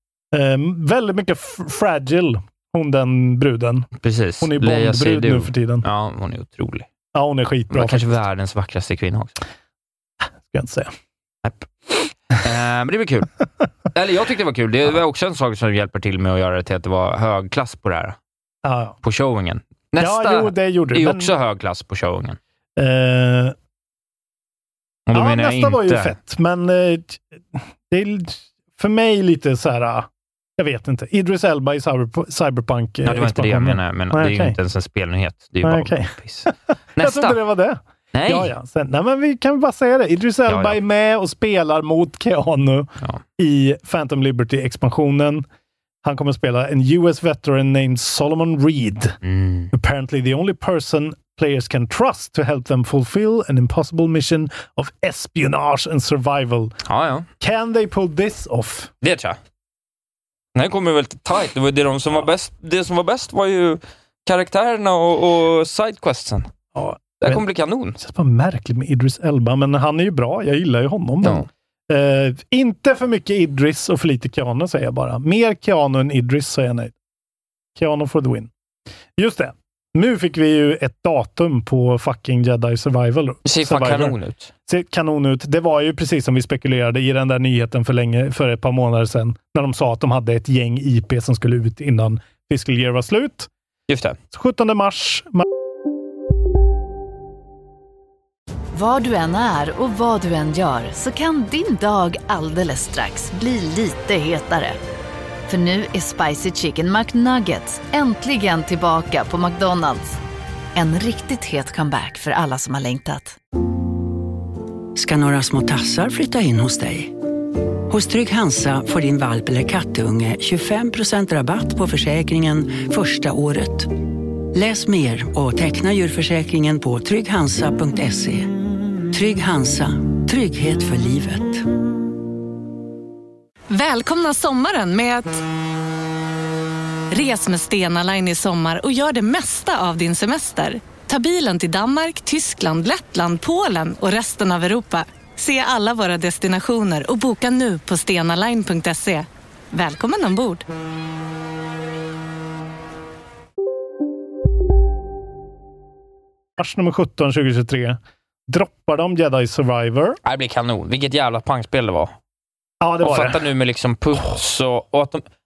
Ehm, väldigt mycket f- fragile, hon den bruden. Precis. Hon är Leia Bondbrud Seydoux. nu för tiden. Ja, Ja, hon är otrolig. hon är Hon skitbra. är kanske faktiskt, världens vackraste kvinna också. ska jag inte säga. Eh, men det blir kul. Eller jag tyckte det var kul. Det var också en sak som hjälper till med att göra det till att det var hög klass på det här. Ja, ja. På showingen. Nästa ja, jo, det gjorde är du. ju men, också hög klass på showingen. eh, Och då ja, menar jag nästa inte... var ju fett, men eh, det är för mig lite så här... ah, Jag vet inte. Idris Elba i cyber, Cyberpunk. eh, Ja, det var inte det jag expansionen. menade, men Nej, det är ju okej. inte ens en spelnyhet. Det är ju Nej, bara okej. piss. Jag trodde det Nästa! var det. Nej! Ja, ja. Sen, nej, men vi kan väl bara säga det. Idris Elba ja. är med och spelar mot Keanu Ja. i Phantom Liberty-expansionen. Han kommer att spela en US veteran named Solomon Reed. Mm. Apparently the only person players can trust to help them fulfill an impossible mission of espionage and survival. ja, ja. Can they pull this off? Det tror jag. Den här kommer väl tight. Det, var det, de som var bäst, det som var bäst var ju karaktärerna och, och sidequestsen. Ja, Det här men- kommer bli kanon. Det känns bara märkligt med Idris Elba, men han är ju bra. Jag gillar ju honom. Ja. Eh, inte för mycket Idris och för lite Keanu säger jag bara. Mer Keanu än Idris säger jag nej. Keanu for the win. Just det. Nu fick vi ju ett datum på fucking Jedi Survival. Det ser fan Survivor. kanon ut. Ser kanon ut. Det var ju precis som vi spekulerade i den där nyheten för, länge, för ett par månader sedan. När de sa att de hade ett gäng IP som skulle ut innan fiscal year var slut. Just det. 17 mars. Var du än är och vad du än gör så kan din dag alldeles strax bli lite hetare. För nu är Spicy Chicken McNuggets äntligen tillbaka på McDonalds. En riktigt het comeback för alla som har längtat. ska några små tassar flytta in hos dig. Hos Trygg Hansa får din valp eller kattunge 25% rabatt på försäkringen första året. Läs mer och teckna djurförsäkringen på trygghansa.se. Trygg Hansa, trygghet för livet. Välkomna sommaren med att... Res med Stena Line i sommar och gör det mesta av din semester. Ta bilen till Danmark, Tyskland, Lettland, Polen och resten av Europa. Se alla våra destinationer och boka nu på stenaline.se. Välkommen ombord! mars nummer 17 2023 droppar de Jedi Survivor. Ja, Det blir kanon. Vilket jävla pangspel det var. Ja, det och var fatta det. nu med liksom puts och, och att de